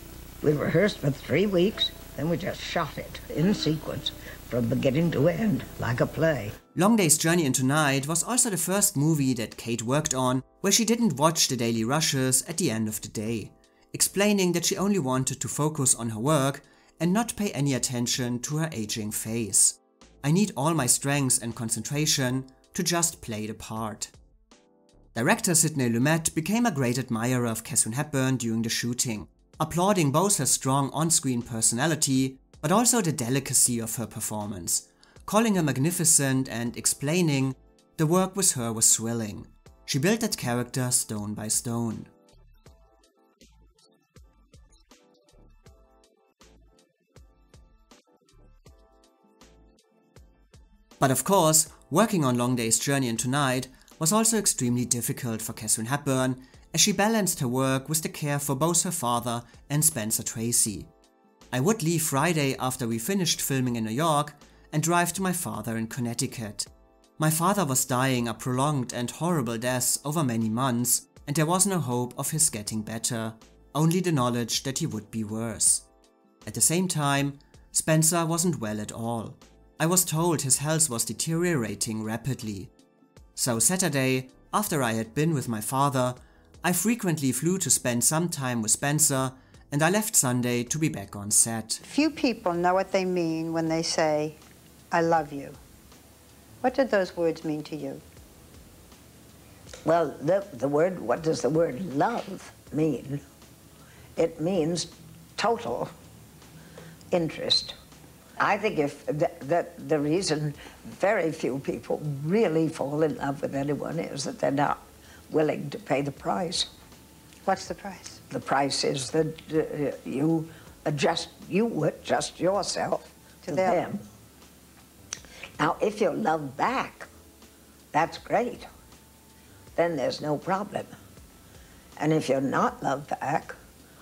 We rehearsed for three weeks, then we just shot it in sequence from beginning to end, like a play. Long Day's Journey into Night was also the first movie that Kate worked on where she didn't watch the daily rushes at the end of the day, explaining that she only wanted to focus on her work and not pay any attention to her aging face. I need all my strength and concentration to just play the part. Director Sidney Lumet became a great admirer of Katharine Hepburn during the shooting, applauding both her strong on-screen personality but also the delicacy of her performance, calling her magnificent and explaining the work with her was thrilling. She built that character stone by stone. But of course, working on Long Day's Journey into Night was also extremely difficult for Katharine Hepburn as she balanced her work with the care for both her father and Spencer Tracy. I would leave Friday after we finished filming in New York and drive to my father in Connecticut. My father was dying a prolonged and horrible death over many months, and there was no hope of his getting better, only the knowledge that he would be worse. At the same time, Spencer wasn't well at all. I was told his health was deteriorating rapidly. So Saturday, after I had been with my father, I frequently flew to spend some time with Spencer and I left Sunday to be back on set. Few people know what they mean when they say, I love you. What did those words mean to you? Well, the, the word, what does the word love mean? It means total interest. I think if that the reason very few people really fall in love with anyone is that they're not willing to pay the price. What's the price? The price is that uh, you adjust you adjust yourself to, to them. them. Now, if you love back, that's great. Then there's no problem. And if you're not loved back,